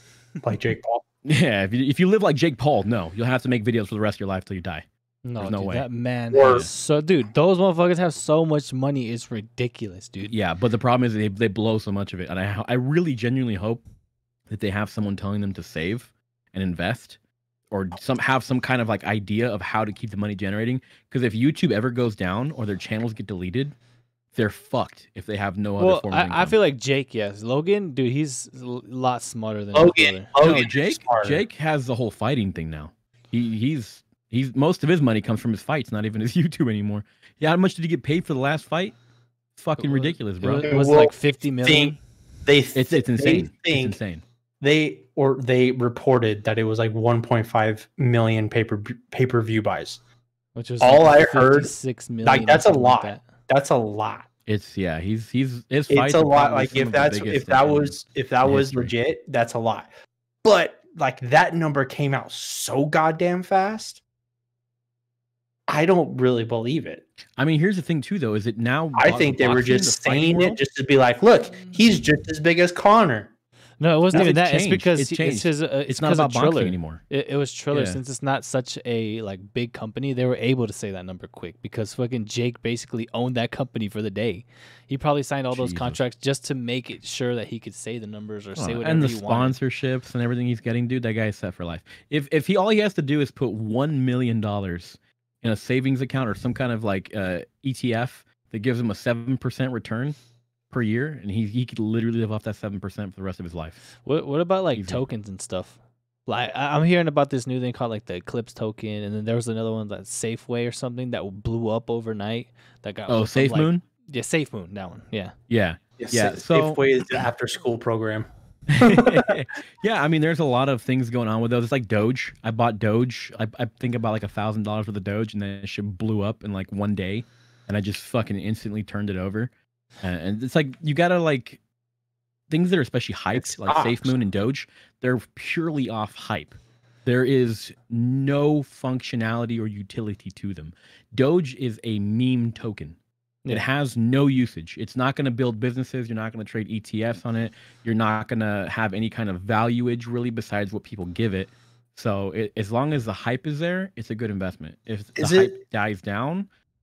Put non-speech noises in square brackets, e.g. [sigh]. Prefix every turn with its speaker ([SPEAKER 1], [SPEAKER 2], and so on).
[SPEAKER 1] like Jake Paul.
[SPEAKER 2] Yeah, if you, if you live like Jake Paul, no, you'll have to make videos for the rest of your life till you die.
[SPEAKER 3] No,
[SPEAKER 2] There's no
[SPEAKER 3] dude,
[SPEAKER 2] way.
[SPEAKER 3] that man.
[SPEAKER 1] Or-
[SPEAKER 3] has so, dude, those motherfuckers have so much money. It's ridiculous, dude.
[SPEAKER 2] Yeah, but the problem is they they blow so much of it, and I I really genuinely hope that they have someone telling them to save and invest, or some have some kind of like idea of how to keep the money generating. Because if YouTube ever goes down or their channels get deleted, they're fucked if they have no other
[SPEAKER 3] Well,
[SPEAKER 2] form of
[SPEAKER 3] I, I feel like Jake, yes. Logan, dude, he's a lot smarter than
[SPEAKER 1] Logan. Logan,
[SPEAKER 2] no, Jake
[SPEAKER 1] smarter.
[SPEAKER 2] Jake has the whole fighting thing now. He he's he's most of his money comes from his fights, not even his [laughs] YouTube anymore. Yeah, how much did he get paid for the last fight? Fucking
[SPEAKER 3] was-
[SPEAKER 2] ridiculous,
[SPEAKER 3] It
[SPEAKER 2] bro.
[SPEAKER 3] was, it was
[SPEAKER 1] Well,
[SPEAKER 3] like 50 million.
[SPEAKER 1] They
[SPEAKER 2] It's it's
[SPEAKER 1] they
[SPEAKER 2] insane. It's insane.
[SPEAKER 1] they or they reported that it was like 1.5 million paper pay per view buys.
[SPEAKER 3] which was
[SPEAKER 1] all
[SPEAKER 3] like
[SPEAKER 1] I heard-
[SPEAKER 3] 56 million
[SPEAKER 1] like, that's a
[SPEAKER 3] something like
[SPEAKER 1] lot.
[SPEAKER 3] that.
[SPEAKER 1] That's a lot.
[SPEAKER 2] It's yeah, he's he's his
[SPEAKER 1] It's a lot. Like if
[SPEAKER 2] of
[SPEAKER 1] that's if that was if that was
[SPEAKER 2] history.
[SPEAKER 1] legit, that's a lot. But like that number came out so goddamn fast. I don't really believe it.
[SPEAKER 2] I mean, here's the thing too, though, is it now?
[SPEAKER 1] I think they were just
[SPEAKER 2] the
[SPEAKER 1] saying it
[SPEAKER 2] world-
[SPEAKER 1] just to be like, look, he's mm. just as big as Conor.
[SPEAKER 3] No, it wasn't
[SPEAKER 2] No,
[SPEAKER 3] even that. It's because
[SPEAKER 2] It's
[SPEAKER 3] he-
[SPEAKER 2] changed.
[SPEAKER 3] it's his. Uh, it's,
[SPEAKER 2] It's not about
[SPEAKER 3] Triller.
[SPEAKER 2] anymore.
[SPEAKER 3] It, it was Triller
[SPEAKER 2] Yeah.
[SPEAKER 3] since it's not such a like big company. They were able to say that number quick because fucking Jake basically owned that company for the day. He probably signed all those contracts just to make it sure that he could say the numbers or say whatever
[SPEAKER 2] and the
[SPEAKER 3] he wanted.
[SPEAKER 2] sponsorships and everything he's getting, dude, that guy's set for life. If if he all he has to do is put one million dollars in a savings account or some kind of like uh, ETF that gives him a seven percent return per year, and he he could literally live off that seven percent for the rest of his life.
[SPEAKER 3] What what about like
[SPEAKER 2] Easy.
[SPEAKER 3] tokens and stuff? Like I- I'm hearing about this new thing called like the Eclipse token, and then there was another one that Safeway or something that blew up overnight. That got
[SPEAKER 2] Oh,
[SPEAKER 3] went from,
[SPEAKER 2] Safe
[SPEAKER 3] like-
[SPEAKER 2] Moon.
[SPEAKER 3] Yeah, Safe Moon. That one. Yeah.
[SPEAKER 2] Yeah, Yeah,
[SPEAKER 1] Sa-
[SPEAKER 2] so-
[SPEAKER 1] Safeway is the after school program. [laughs] [laughs]
[SPEAKER 2] yeah, I mean, there's a lot of things going on with those. It's like Doge. I bought Doge. I, I think about like a thousand dollars worth of Doge, and then it shit blew up in like one day, and I just fucking instantly turned it over. And, it's like you gotta like things that are especially hyped, like Safe. Moon and Doge. They're purely off hype. There is no functionality or utility to them. Doge is a meme token.
[SPEAKER 3] Yeah.
[SPEAKER 2] It has no usage. It's not going to build businesses. You're not going to trade ETFs on it. You're not going to have any kind of valuage really besides what people give it. So it, as long as the hype is there, it's a good investment. If the
[SPEAKER 1] Is
[SPEAKER 2] hype dies down,